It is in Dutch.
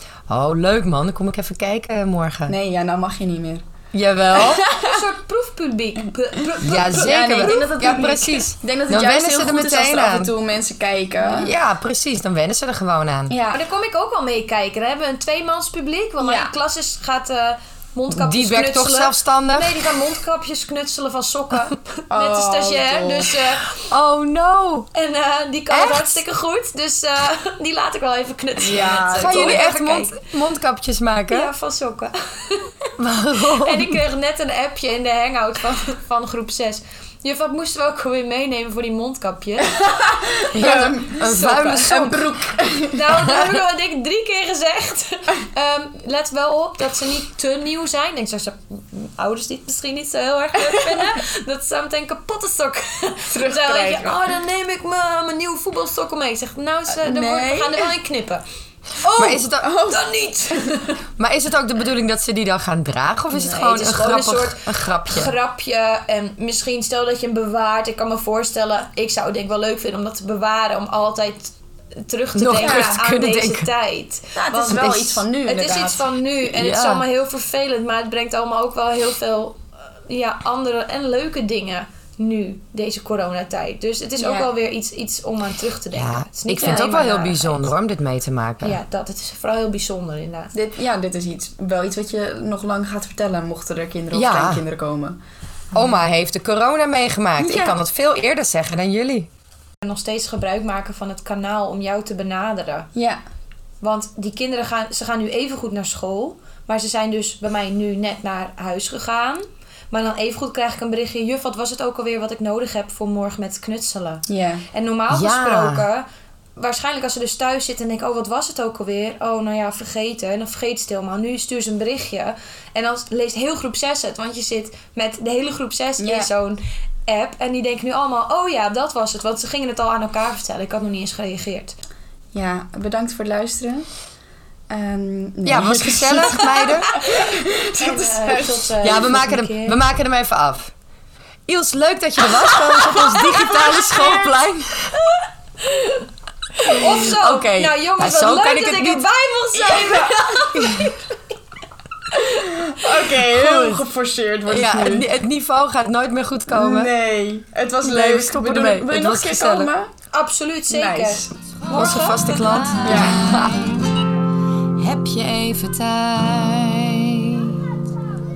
Oh, leuk man. Dan kom ik even kijken eh, morgen. Nee, ja, nou mag je niet meer. Jawel. Een soort proefpubliek. Pu- pu- pu- Ja, Ja, nee, zeker. ik denk dat het Ja, publiek- precies. Ik denk dat het Dan Nou, juist wennen heel ze er goed is als er meteen af en aan. toe mensen kijken. Ja, precies. Dan wennen ze er gewoon aan. Maar Ja. daar kom ik ook wel mee kijken. Dan hebben we een tweemans publiek. Want Ja. mijn klas is, gaat eh, mondkapjes Die werkt toch knutselen. zelfstandig? Nee, die gaan mondkapjes knutselen van sokken. met de Oh, stagiair. dom. Dus, eh, Oh no. en eh, die kan het Echt? hartstikke goed. Dus eh, die laat ik wel even knutselen. Ja, met ze. Gaan Kom jullie even echt mond- kijken. mondkapjes maken? Ja, van sokken. Waarom? En ik kreeg net een appje in de hangout van, van groep 6. Juf, wat moesten we ook alweer meenemen voor die mondkapjes? Ja, een een vuile sok. Nou, dat heb ik al denk ik drie keer gezegd. Ehm, let wel op dat ze niet te nieuw zijn. Ik denk dat ze ouders dit misschien niet zo heel erg leuk vinden. Dat ze meteen kapotte sokken terugkrijgen. Dan denk je, oh, dan neem ik mijn mijn nieuwe voetbalsokken mee. Ik zeg, nou, ze, dan worden- we gaan er wel in knippen. maar, is het ook, Dan niet! maar is het ook de bedoeling dat ze die dan gaan dragen? Of is het Nee, gewoon, het is een, gewoon een grappig, soort een grapje? Grapje. En misschien stel dat je hem bewaart. Ik kan me voorstellen, ik zou het denk ik wel leuk vinden om dat te bewaren. Om altijd terug te Nog denken terug te aan kunnen deze denken. tijd. Nou, het Want- is wel het is- iets van nu, Het is inderdaad. iets van nu en het is Ja. allemaal heel vervelend, maar het brengt allemaal ook wel heel veel eh, ja, andere en leuke dingen nu, deze coronatijd. Dus het is ook Ja. wel weer iets, iets om aan terug te denken. ja, Het is niet ik vind het alleen ook wel maar heel narigheid. bijzonder hoor, om dit mee te maken. Ja, dat. Het is vooral heel bijzonder inderdaad. Dit, ja, dit is iets, wel iets wat je nog lang gaat vertellen, mochten er kinderen of Ja. kleinkinderen komen. Oma heeft de corona meegemaakt. Ja. Ik kan dat veel eerder zeggen dan jullie. En nog steeds gebruik maken van het kanaal om jou te benaderen. Ja. Want die kinderen gaan, ze gaan nu even goed naar school. Maar ze zijn dus bij mij nu net naar huis gegaan. Maar dan even goed krijg ik een berichtje. Juf, wat was het ook alweer wat ik nodig heb voor morgen met knutselen? Ja. En normaal Ja. gesproken, waarschijnlijk als ze dus thuis zitten en denken, oh wat was het ook alweer? Oh nou ja, vergeten. En dan vergeet ze het helemaal. Nu stuur ze een berichtje. En dan leest heel groep 6 het, want je zit met de hele groep 6 Ja. in zo'n app. En die denken nu allemaal, oh ja, dat was het. Want ze gingen het al aan elkaar vertellen. Ik had nog niet eens gereageerd. Ja, bedankt voor het luisteren. Ehm, nee. Ja, was gezellig, meiden. En, eh, tot, eh, Ja, de we maken, volgende hem, keer. we maken hem even af. Iels, leuk dat je er was bij ons op ons digitale schoolplein. Of zo. Oké. Nou jongens, Ja, wat zo leuk kan ik dat het ik niet- erbij mocht zijn. Oké, heel geforceerd wordt Ja, het het, nu. ni- het niveau gaat nooit meer goed komen. Nee, het was Nee, leuk. we stoppen Bedoel- ermee. Wil je Het nog een was keer gezellig. komen? Absoluut, zeker. Nice. Onze vaste klant. Ja. Heb je even tijd?